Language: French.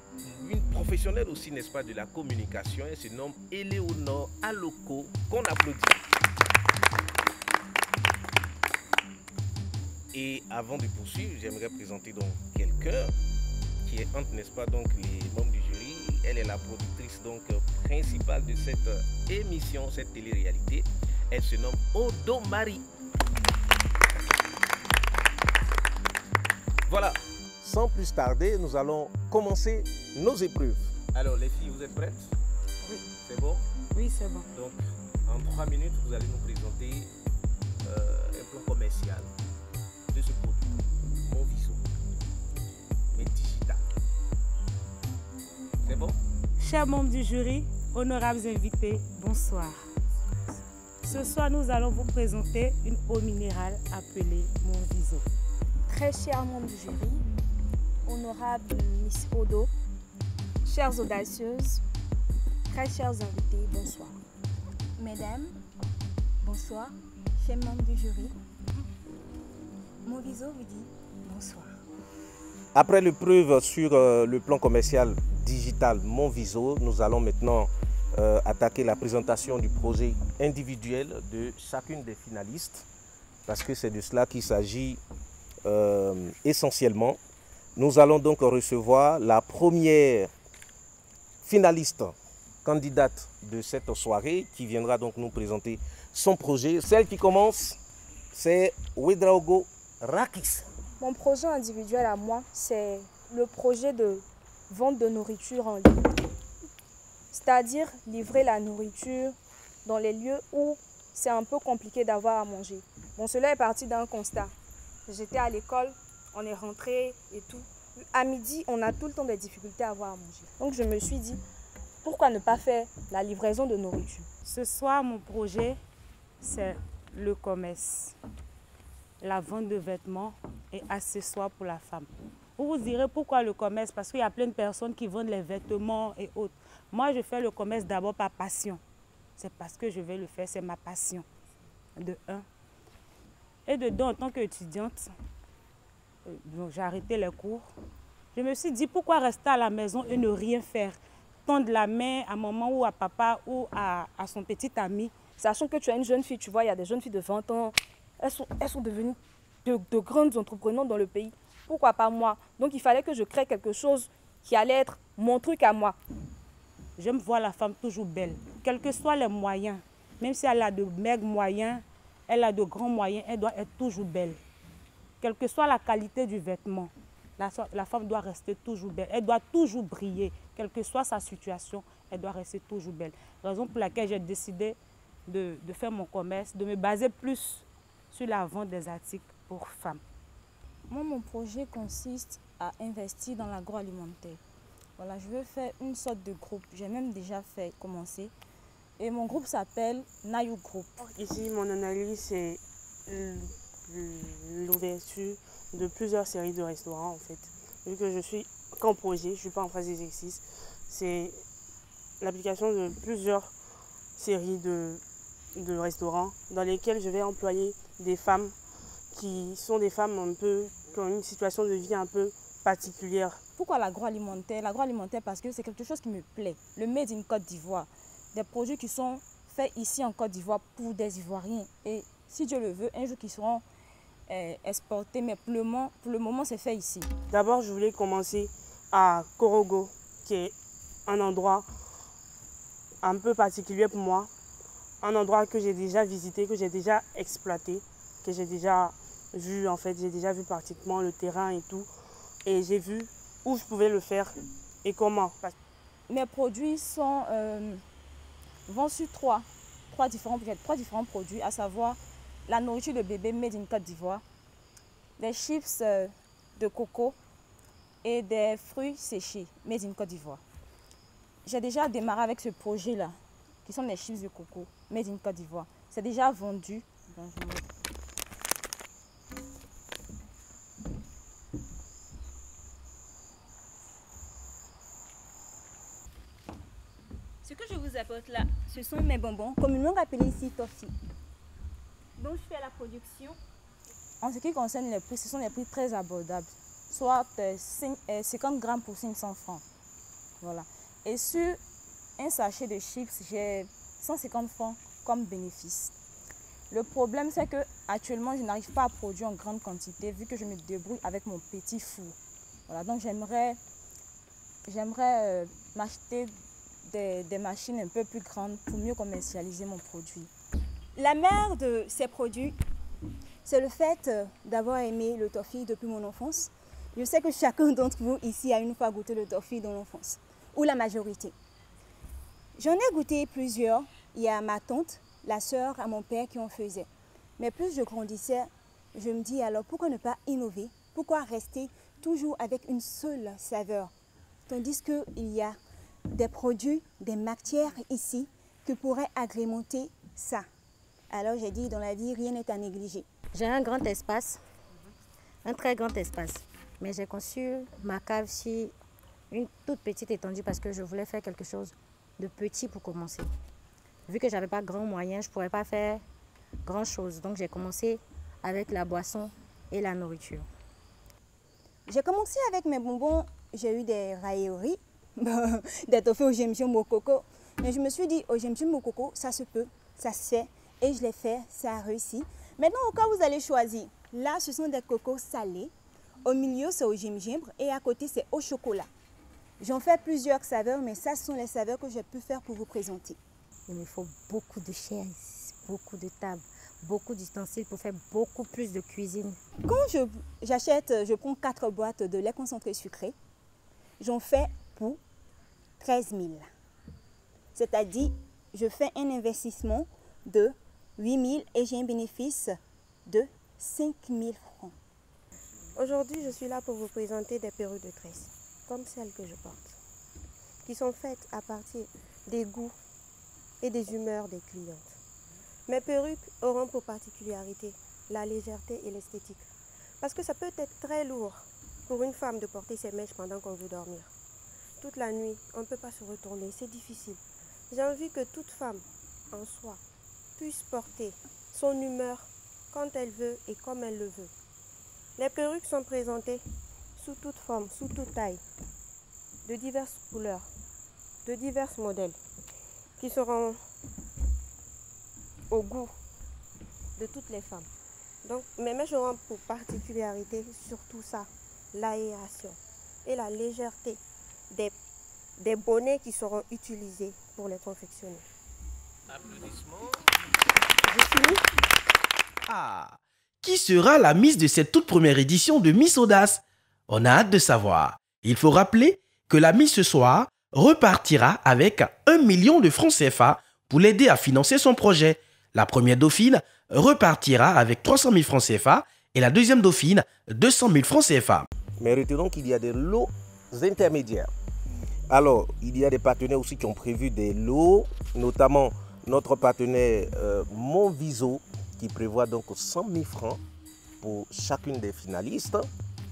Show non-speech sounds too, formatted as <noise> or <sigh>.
une professionnelle aussi, n'est-ce pas, de la communication. Elle se nomme Eleonore Aloko, qu'on applaudit. Et avant de poursuivre, j'aimerais présenter donc quelqu'un qui est entre, n'est-ce pas, donc les membres du jury. Elle est la productrice donc principale de cette émission, cette télé-réalité. Elle se nomme Odo Marie. Voilà, sans plus tarder, nous allons commencer nos épreuves. Alors les filles, vous êtes prêtes? Oui. C'est bon? Oui, c'est bon. Donc, en trois minutes, vous allez nous présenter euh, un plan commercial de ce produit, mon viso, mais digital. C'est bon? Chers membres du jury, honorables invités, bonsoir. Ce soir, nous allons vous présenter une eau minérale appelée Monviso. Très chers membres du jury, honorable Miss Odo, chères audacieuses, très chers invités, bonsoir. Mesdames, bonsoir, chers membres du jury. Mon viso vous dit bonsoir. Après l'épreuve sur euh, le plan commercial digital Mon Viso, nous allons maintenant euh, attaquer la présentation du projet individuel de chacune des finalistes, parce que c'est de cela qu'il s'agit euh, essentiellement. Nous allons donc recevoir la première finaliste candidate de cette soirée qui viendra donc nous présenter son projet. Celle qui commence, c'est Wedraogo Rakis. Mon projet individuel à moi, c'est le projet de vente de nourriture en ligne. C'est-à-dire livrer la nourriture dans les lieux où c'est un peu compliqué d'avoir à manger. Bon, cela est parti d'un constat. J'étais à l'école, on est rentré et tout. À midi, on a tout le temps des difficultés à avoir à manger. Donc je me suis dit, pourquoi ne pas faire la livraison de nourriture? Ce soir, mon projet, c'est le commerce, la vente de vêtements et accessoires pour la femme. Vous vous direz pourquoi le commerce? Parce qu'il y a plein de personnes qui vendent les vêtements et autres. Moi, je fais le commerce d'abord par passion. C'est parce que je vais le faire, c'est ma passion. De un. Et de deux, en tant qu'étudiante, euh, j'ai arrêté les cours. Je me suis dit pourquoi rester à la maison et ne rien faire? Tendre la main à maman ou à papa ou à, à son petit ami. Sachant que tu as une jeune fille, tu vois, il y a des jeunes filles de 20 ans, elles sont, elles sont devenues de, de grandes entrepreneurs dans le pays. Pourquoi pas moi? Donc il fallait que je crée quelque chose qui allait être mon truc à moi. J'aime voir la femme toujours belle, quels que soient les moyens. Même si elle a de maigres moyens, elle a de grands moyens, elle doit être toujours belle. Quelle que soit la qualité du vêtement, la, femme doit rester toujours belle. Elle doit toujours briller. Quelle que soit sa situation, elle doit rester toujours belle. Raison pour laquelle j'ai décidé de, de faire mon commerce, de me baser plus sur la vente des articles pour femmes. Moi, mon projet consiste à investir dans l'agroalimentaire. Voilà, je veux faire une sorte de groupe. J'ai même déjà fait commencer. Et mon groupe s'appelle Nayu Group. Ici, mon analyse, c'est l'ouverture de plusieurs séries de restaurants, en fait. Vu que je suis qu'en projet, je ne suis pas en phase d'exercice, c'est l'application de plusieurs séries de, de restaurants dans lesquels je vais employer des femmes qui sont des femmes un peu qui ont une situation de vie un peu particulière. Pourquoi l'agroalimentaire? L'agroalimentaire parce que c'est quelque chose qui me plaît. Le Made in Côte d'Ivoire. Des produits qui sont faits ici en Côte d'Ivoire pour des Ivoiriens. Et si Dieu le veut, un jour qui seront euh, exportés. Mais pour le moment, pour le moment c'est fait ici. D'abord, je voulais commencer à Korogo, qui est un endroit un peu particulier pour moi. Un endroit que j'ai déjà visité, que j'ai déjà exploité, que j'ai déjà vu en fait, j'ai déjà vu pratiquement le terrain et tout. Et j'ai vu où je pouvais le faire et comment. Mes produits sont euh, vendus sur trois, trois différents, trois différents produits, à savoir la nourriture de bébé made in Côte d'Ivoire, des chips euh, de coco et des fruits séchés made in Côte d'Ivoire. J'ai déjà démarré avec ce projet-là, qui sont des chips de coco made in Côte d'Ivoire. C'est déjà vendu. Ce que je vous apporte là, ce sont mes bonbons, communément appelés ici toffee. Donc je fais la production. En ce qui concerne les prix, ce sont des prix très abordables, soit 50 euh, grammes pour 500 francs. Voilà. Et sur un sachet de chips, j'ai 150 francs comme bénéfice. Le problème, c'est que actuellement, je n'arrive pas à produire en grande quantité vu que je me débrouille avec mon petit four. Voilà, donc j'aimerais j'aimerais euh, m'acheter des, machines un peu plus grandes pour mieux commercialiser mon produit. La mère de ces produits, c'est le fait euh, d'avoir aimé le toffee depuis mon enfance. Je sais que chacun d'entre vous ici a une fois goûté le toffee dans l'enfance, ou la majorité. J'en ai goûté plusieurs. Il y a ma tante, la sœur à mon père qui en faisait. Mais plus je grandissais, je me dis alors pourquoi ne pas innover? Pourquoi rester toujours avec une seule saveur? Tandis qu'il y a des produits, des matières ici qui pourraient agrémenter ça. Alors j'ai dit, dans la vie, rien n'est à négliger. J'ai un grand espace, un très grand espace. Mais j'ai conçu ma cave sur une toute petite étendue parce que je voulais faire quelque chose de petit pour commencer. Vu que j'avais pas grand moyen, je ne pourrais pas faire grand chose. Donc j'ai commencé avec la boisson et la nourriture. J'ai commencé avec mes bonbons, j'ai eu des railleries <laughs> d'être fait au au coco. Mais je me suis dit, au au coco, ça se peut, ça se fait. Et je l'ai fait, ça a réussi. Maintenant, au cas où vous allez choisir, là, ce sont des cocos salés. Au milieu, c'est au gingembre et à côté, c'est au chocolat. J'en fais plusieurs saveurs, mais ça, ce sont les saveurs que j'ai pu faire pour vous présenter. Il me faut beaucoup de chaises, beaucoup de tables, beaucoup d'ustensiles pour faire beaucoup plus de cuisine. Quand j'achète, je, je prends 4 boîtes de lait concentré sucré. J'en fais 13 000. C'est-à-dire, je fais un investissement de 8 000 et j'ai un bénéfice de 5 000 francs. Aujourd'hui, je suis là pour vous présenter des perruques de tresse, comme celles que je porte, qui sont faites à partir des goûts et des humeurs des clientes. Mes perruques auront pour particularité la légèreté et l'esthétique, parce que ça peut être très lourd pour une femme de porter ses mèches pendant qu'on veut dormir toute la nuit, on ne peut pas se retourner, c'est difficile. J'ai envie que toute femme en soi puisse porter son humeur quand elle veut et comme elle le veut. Les perruques sont présentées sous toute forme, sous toute taille, de diverses couleurs, de divers modèles, qui seront au goût de toutes les femmes. Donc, mes mèches auront pour particularité surtout ça, l'aération et la légèreté des, des bonnets qui seront utilisés pour les confectionner. Applaudissements. Qui sera la Miss de cette toute première édition de Miss Audace? On a hâte de savoir. Il faut rappeler que la Miss ce soir repartira avec 1 million de francs CFA pour l'aider à financer son projet. La première dauphine repartira avec 300 000 francs CFA et la deuxième dauphine 200 000 francs CFA. Mais retenons qu'il y a des lots intermédiaires. Alors, il y a des partenaires aussi qui ont prévu des lots, notamment notre partenaire euh, Monviso qui prévoit donc 100 000 francs pour chacune des finalistes.